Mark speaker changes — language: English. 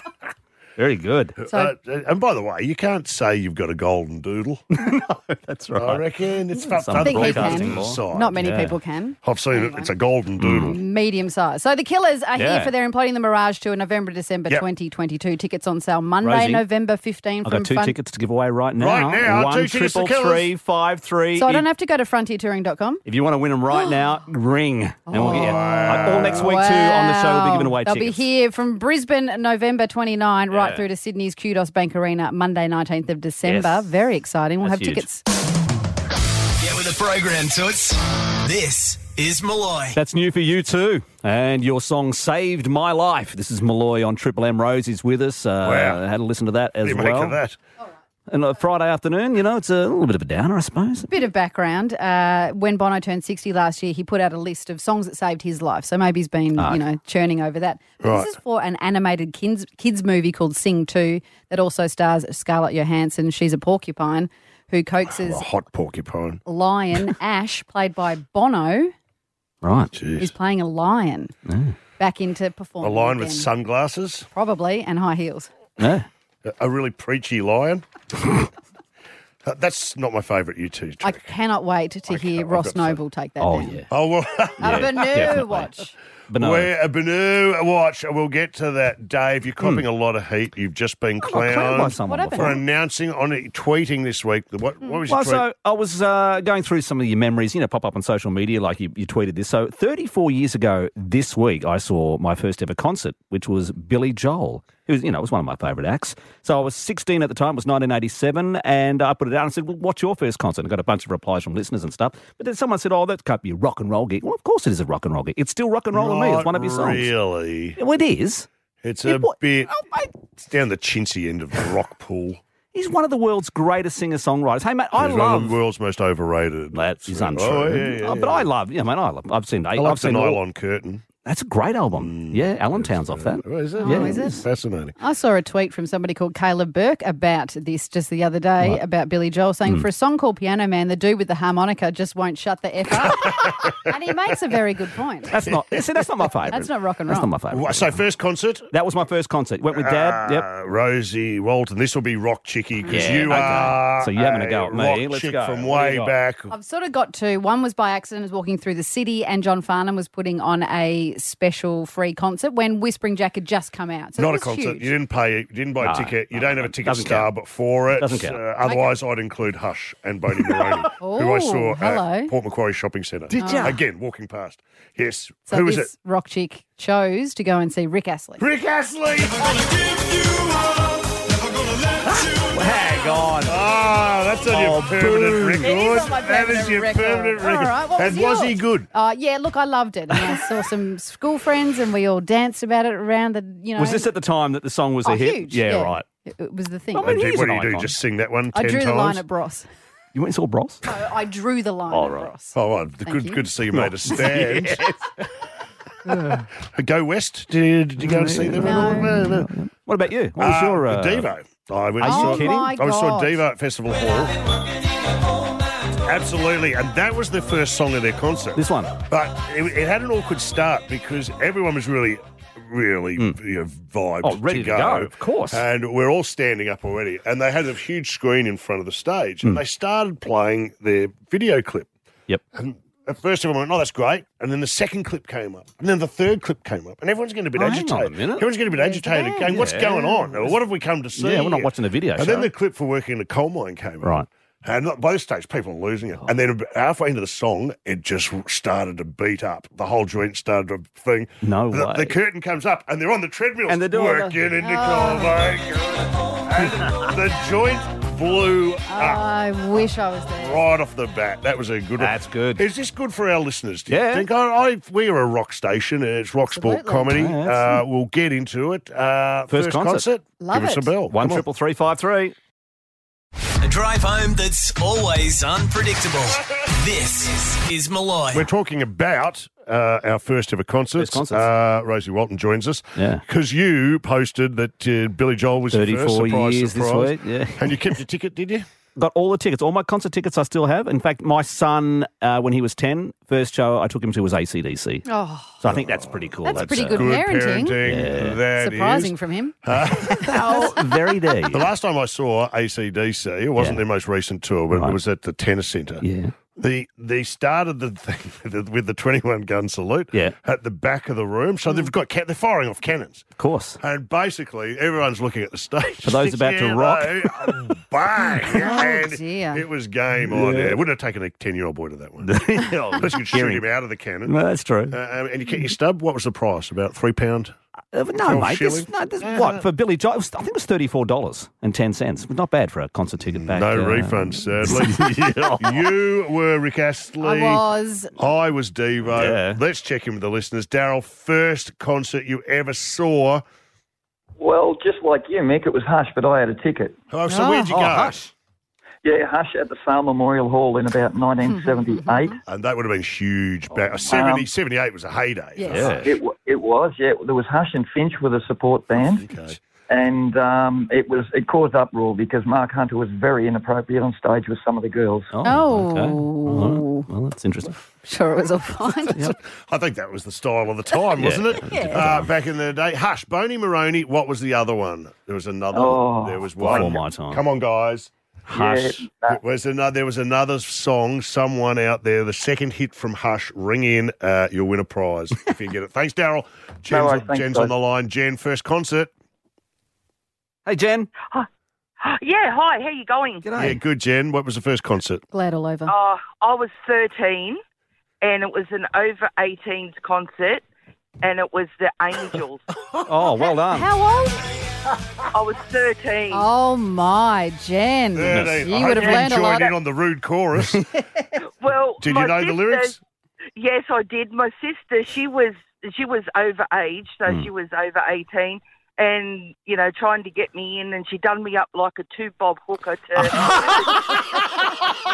Speaker 1: Very good.
Speaker 2: Uh, and by the way, you can't say you've got a golden doodle. no,
Speaker 1: that's
Speaker 2: I reckon it's
Speaker 3: I
Speaker 2: fucked up.
Speaker 3: think he can. Not many people can.
Speaker 2: I've seen it. It's a golden
Speaker 1: Mm.
Speaker 2: doodle.
Speaker 3: Medium size. So the Killers are
Speaker 2: Yeah.
Speaker 3: here for their Imploding the Mirage tour, November, December
Speaker 1: Yep.
Speaker 3: 2022. Tickets on sale Monday,
Speaker 1: Rosie,
Speaker 3: November 15
Speaker 1: I've
Speaker 3: from
Speaker 1: got two
Speaker 3: Front-
Speaker 1: tickets to give away right now.
Speaker 2: Right now,
Speaker 1: One
Speaker 2: two tickets to
Speaker 1: triple
Speaker 2: Killers.
Speaker 1: three five three.
Speaker 3: So I don't have to go to frontiertouring.com.
Speaker 1: If you want to win them right now, ring and we'll get you.
Speaker 2: Wow.
Speaker 1: All next week too on the show, we'll be giving away
Speaker 3: Oh. They'll
Speaker 1: tickets.
Speaker 3: be here from Brisbane, November 29, right
Speaker 1: Yeah.
Speaker 3: through to Sydney's Kudos Bank Arena, Monday, 19th of December. Very exciting. We'll
Speaker 4: That's
Speaker 3: have
Speaker 4: huge.
Speaker 3: tickets.
Speaker 4: Get with the program, Toots. This is Malloy.
Speaker 1: That's new for you too. And your song saved my life. This is Malloy on Triple M Rose. He's with us. Uh,
Speaker 2: Wow.
Speaker 1: Had to listen to that as
Speaker 2: What do you make
Speaker 1: well.
Speaker 2: of that?
Speaker 1: And a Friday afternoon, you know, it's a little bit of a downer, I suppose.
Speaker 3: Bit of background. Uh, when Bono turned 60 last year, he put out a list of songs that saved his life. So maybe he's been,
Speaker 1: Ah.
Speaker 3: you know, churning over that. But
Speaker 1: Right.
Speaker 3: This is for an animated kids, kids movie called Sing 2 that also stars Scarlett Johansson. She's a porcupine who coaxes
Speaker 2: A hot porcupine.
Speaker 3: lion Ash, played by Bono,
Speaker 1: Right.
Speaker 3: who's playing a lion, back into
Speaker 2: Ah. A
Speaker 3: performance.
Speaker 2: lion with
Speaker 3: again.
Speaker 2: sunglasses.
Speaker 3: Probably, and high heels.
Speaker 1: Yeah.
Speaker 2: A really preachy lion. Uh, That's not my favourite U2
Speaker 3: I cannot wait to hear Ross Noble take that down.
Speaker 2: Oh, well.
Speaker 3: A Banu watch.
Speaker 2: We're a Banu watch. We'll get to that, Dave. You're copping a lot of heat. You've just been
Speaker 1: Hmm. clowned by
Speaker 2: clowned,
Speaker 1: someone What
Speaker 2: for
Speaker 1: happened?
Speaker 2: announcing on it, tweeting this week. The- What, what was your
Speaker 1: well,
Speaker 2: tweet?
Speaker 1: so I was uh, going through some of your memories, you know, pop up on social media, like you, you tweeted this. So, 34 years ago this week, I saw my first ever concert, which was Billy Joel, who was, you know, was one of my favourite acts. So, I was 16 at the time, it was 1987, and I put it out and said, Well, what's your first concert? And I got a bunch of replies from listeners and stuff. But then someone said, Oh, that can't be a rock and roll gig. Well, of course it is a rock and roll gig. It's still rock and roll to me. It's
Speaker 2: Not
Speaker 1: one of your songs.
Speaker 2: Really?
Speaker 1: Well, it is.
Speaker 2: It's
Speaker 1: It
Speaker 2: a
Speaker 1: wa- Oh,
Speaker 2: bit. it's down the chintzy end of the rock pool.
Speaker 1: He's one of the world's greatest singer songwriters. Hey, mate, I
Speaker 2: He's one
Speaker 1: love.
Speaker 2: of the world's most overrated.
Speaker 1: That is untrue.
Speaker 2: Oh, yeah, yeah,
Speaker 1: Oh, but
Speaker 2: yeah.
Speaker 1: I love, yeah, man, I love, I've seen, I
Speaker 2: I like
Speaker 1: have
Speaker 2: the
Speaker 1: seen all-
Speaker 2: nylon curtain.
Speaker 1: That's a great album. yeah, Allentown's off that.
Speaker 2: Mm, Is
Speaker 3: it? Oh, is it?
Speaker 2: Fascinating.
Speaker 3: I saw a tweet from somebody called Caleb Burke about this just the other day about Billy Joel saying,
Speaker 2: Hmm.
Speaker 1: Mm.
Speaker 3: for a song called Piano Man, the dude with the harmonica just won't shut the F up. and he makes a very good point.
Speaker 1: That's not. See, that's not my favourite.
Speaker 3: That's not rock and
Speaker 1: That's
Speaker 3: roll.
Speaker 1: not my favourite.
Speaker 2: so first concert?
Speaker 1: That was my first concert. Went with dad. Yep.
Speaker 2: Uh, Rosie Walton. This will be rock chicky because
Speaker 1: Yeah,
Speaker 2: you
Speaker 1: okay.
Speaker 2: are.
Speaker 1: So you're having a go at me.
Speaker 2: rock
Speaker 1: Let's
Speaker 2: chick
Speaker 1: go.
Speaker 2: from
Speaker 1: What do
Speaker 2: way
Speaker 1: you got?
Speaker 2: back.
Speaker 3: I've sort of got two. One was by accident, I was walking through the city, and John Farnham was putting on a special free concert when Whispering Jack had just come out. So
Speaker 2: Not
Speaker 3: it
Speaker 2: a
Speaker 3: was
Speaker 2: concert.
Speaker 3: huge.
Speaker 2: You didn't pay. You didn't buy
Speaker 1: No,
Speaker 2: a ticket. You don't have a ticket
Speaker 1: Doesn't
Speaker 2: star,
Speaker 1: count.
Speaker 2: but for it,
Speaker 1: Doesn't count.
Speaker 2: Uh, otherwise, I'd include Hush and Boney Maroney, who I saw
Speaker 3: Oh, hello.
Speaker 2: at Port Macquarie Shopping Centre.
Speaker 3: Did ya?
Speaker 2: Again, walking past. Yes.
Speaker 3: So
Speaker 2: who
Speaker 3: this
Speaker 2: is it?
Speaker 3: rock chick chose to go and see Rick Astley.
Speaker 2: Rick Astley.
Speaker 1: Hang on. Oh,
Speaker 2: Ah, that's on your permanent record.
Speaker 3: It is on my
Speaker 2: that is
Speaker 3: permanent
Speaker 2: your
Speaker 3: record.
Speaker 2: permanent record.
Speaker 3: All right, what
Speaker 2: and
Speaker 3: was
Speaker 2: was he
Speaker 3: yours?
Speaker 2: good?
Speaker 3: Uh, yeah, look, I loved it. And I saw some school friends, and we all danced about it around the, you know.
Speaker 1: Was this at the time that the song was
Speaker 3: Oh,
Speaker 1: a hit?
Speaker 3: huge,
Speaker 1: Yeah,
Speaker 3: yeah.
Speaker 1: right.
Speaker 3: It- It was the thing.
Speaker 1: I mean,
Speaker 2: And did-
Speaker 1: he's
Speaker 2: what do
Speaker 1: an
Speaker 2: you do?
Speaker 1: icon.
Speaker 2: Just sing that one
Speaker 3: I
Speaker 2: ten
Speaker 3: drew
Speaker 2: times?
Speaker 3: the line at Bros.
Speaker 1: You went and saw Bros?
Speaker 3: No, I drew the line at Bros.
Speaker 2: Oh, well, the good,
Speaker 3: you.
Speaker 2: good to see you made a stand.
Speaker 3: Yes.
Speaker 2: Go West? Did you, did you go and see them? at all? No, no.
Speaker 1: What about you? What was
Speaker 2: Uh,
Speaker 1: your uh,
Speaker 2: the Devo? I went
Speaker 1: Are
Speaker 2: and
Speaker 1: you
Speaker 2: saw,
Speaker 1: kidding?
Speaker 2: I
Speaker 1: Oh my
Speaker 2: saw
Speaker 1: God.
Speaker 2: Devo at Festival Hall. Absolutely, and that was the first song of their concert.
Speaker 1: This one,
Speaker 2: but it, it had an awkward start because everyone was really, really you know, vibed
Speaker 1: Hmm. Oh, ready to go, of course.
Speaker 2: And we're all standing up already, and they had a huge screen in front of the stage, and they started playing their video clip.
Speaker 1: Hmm. Yep.
Speaker 2: And at first, everyone went, "Oh, that's great," and then the second clip came up, and then the third clip came up, and everyone's getting a bit
Speaker 1: Oh, hang on
Speaker 2: agitated.
Speaker 1: a minute.
Speaker 2: Everyone's getting a bit agitated, going, "What's
Speaker 1: Yeah.
Speaker 2: going on? Or what have we come to see?"
Speaker 1: Yeah, we're not
Speaker 2: here?"
Speaker 1: watching a video
Speaker 2: And
Speaker 1: show.
Speaker 2: then the clip for working in a coal mine came
Speaker 1: Right. Oh.
Speaker 2: up. And at both stages, people were losing it. And then halfway into the song, it just started to beat up. The whole joint started to thing.
Speaker 1: No
Speaker 2: the,
Speaker 1: way.
Speaker 2: The curtain comes up, and they're on the treadmills.
Speaker 1: And they're doing the-
Speaker 2: working in the coal mine.
Speaker 1: Ah.
Speaker 2: And the joint blew up
Speaker 3: I wish I was there.
Speaker 2: right off the bat. That was a good.
Speaker 1: That's good.
Speaker 2: Is this good for our listeners? Do you
Speaker 1: Yeah.
Speaker 2: think? I, I, we are a rock station, and it's rock sport
Speaker 3: Absolutely.
Speaker 2: comedy.
Speaker 1: Yeah,
Speaker 2: uh,
Speaker 1: that's-
Speaker 2: we'll get into it. Uh,
Speaker 1: First concert.
Speaker 3: Love
Speaker 2: Give us a
Speaker 3: it.
Speaker 2: bell.
Speaker 1: one
Speaker 2: Come on.
Speaker 1: triple three five three.
Speaker 4: A drive home that's always unpredictable. This is Malloy.
Speaker 2: We're talking about uh, our first ever concert.
Speaker 1: First concerts.
Speaker 2: Uh, Rosie Walton joins us.
Speaker 1: Yeah.
Speaker 2: Because you posted that uh, Billy Joel was your first.
Speaker 1: 34
Speaker 2: Surprise,
Speaker 1: years this
Speaker 2: surprise.
Speaker 1: week, yeah.
Speaker 2: And you kept your ticket, did you?
Speaker 1: Got all the tickets, all my concert tickets I still have. In fact, my son, uh, when he was 10, first show I took him to was ACDC.
Speaker 3: Oh,
Speaker 1: So I think that's pretty cool.
Speaker 3: That's pretty
Speaker 1: uh,
Speaker 3: good. Parenting.
Speaker 2: parenting. that is.
Speaker 3: surprising from him.
Speaker 2: Uh,
Speaker 1: Very D.
Speaker 2: The last time I saw ACDC, it wasn't
Speaker 1: Yeah.
Speaker 2: their most recent tour, but it was at the tennis centre.
Speaker 1: Yeah.
Speaker 2: The, they started the thing with the- with the 21 gun salute
Speaker 1: Yeah. Mm.
Speaker 2: at the back of the room. So they've got ca- they're firing off cannons.
Speaker 1: Of course.
Speaker 2: And basically, everyone's looking at the stage.
Speaker 1: For those about to rock. Oh,
Speaker 2: no, bang! and
Speaker 3: dear.
Speaker 2: it was game on. Yeah. It wouldn't have taken a 10 year old boy to that one. Unless you could shoot
Speaker 1: Hearing.
Speaker 2: him out of the cannon.
Speaker 1: No, that's true.
Speaker 2: Uh, um, and you get your stub. What was the price? About £3? pound?
Speaker 1: Uh, but no,
Speaker 2: Or
Speaker 1: mate. This,
Speaker 2: shilling.
Speaker 1: no, this, what for Billy Joel? it was- I think it was thirty-four dollars and ten cents. Not bad for a concert ticket back.
Speaker 2: No
Speaker 1: uh,
Speaker 2: refund, sadly. you were Rick Astley.
Speaker 3: I was.
Speaker 2: I was Devo.
Speaker 1: Yeah.
Speaker 2: Let's check in with the listeners. Daryl, first concert you ever saw.
Speaker 5: Well, just like you, Mick, it was Hush, but I had a ticket.
Speaker 2: Oh, so where'd you
Speaker 1: oh,
Speaker 2: go?
Speaker 1: hush.
Speaker 5: Yeah, Hush at the Farm Memorial Hall in about
Speaker 3: Mm-hmm,
Speaker 5: 1978.
Speaker 2: And that would have been huge. Back, 70, 78 Oh, was a heyday.
Speaker 3: Yes.
Speaker 1: Um, Yeah.
Speaker 5: It, wa- it was, yeah. There was Hush and Finch with a support band,
Speaker 2: Okay.
Speaker 5: and um, it was it caused uproar because Mark Hunter was very inappropriate on stage with some of the girls.
Speaker 3: Oh.
Speaker 1: okay. All right. Well, that's interesting.
Speaker 3: Sure, it was all fine.
Speaker 2: I think that was the style of the time, wasn't it? Uh, back in the day. Hush, Boney Maroney. What was the other one? There was another.
Speaker 5: Oh,
Speaker 2: there was
Speaker 1: Before
Speaker 2: one.
Speaker 1: my time.
Speaker 2: Come on, guys.
Speaker 1: Hush.
Speaker 2: There was another, there was another song, someone out there, the second hit from Hush. Ring in, uh, you'll win a prize if you get it. Thanks, Daryl. Jen's,
Speaker 6: worries, thanks,
Speaker 2: Jen's
Speaker 6: guys.
Speaker 2: on the line. Jen, first concert.
Speaker 1: Hey, Jen.
Speaker 7: Yeah, hi. How you going?
Speaker 2: Yeah, good, Jen. What was the first concert?
Speaker 3: Glad all over.
Speaker 7: Oh, I was 13, and it was an over 18s concert, and it was the Angels.
Speaker 1: Oh, well done.
Speaker 3: How old?
Speaker 7: I was 13.
Speaker 3: Oh my, Jen! You would have learned a lot.
Speaker 2: joined in on the rude chorus.
Speaker 7: Well,
Speaker 2: Did you
Speaker 7: my
Speaker 2: know the
Speaker 7: sister-
Speaker 2: lyrics?
Speaker 7: Yes, I did. My sister, she was she was over age, so
Speaker 2: Hmm.
Speaker 7: she was over 18. And you know, trying to get me in, and she done me up like a two bob hooker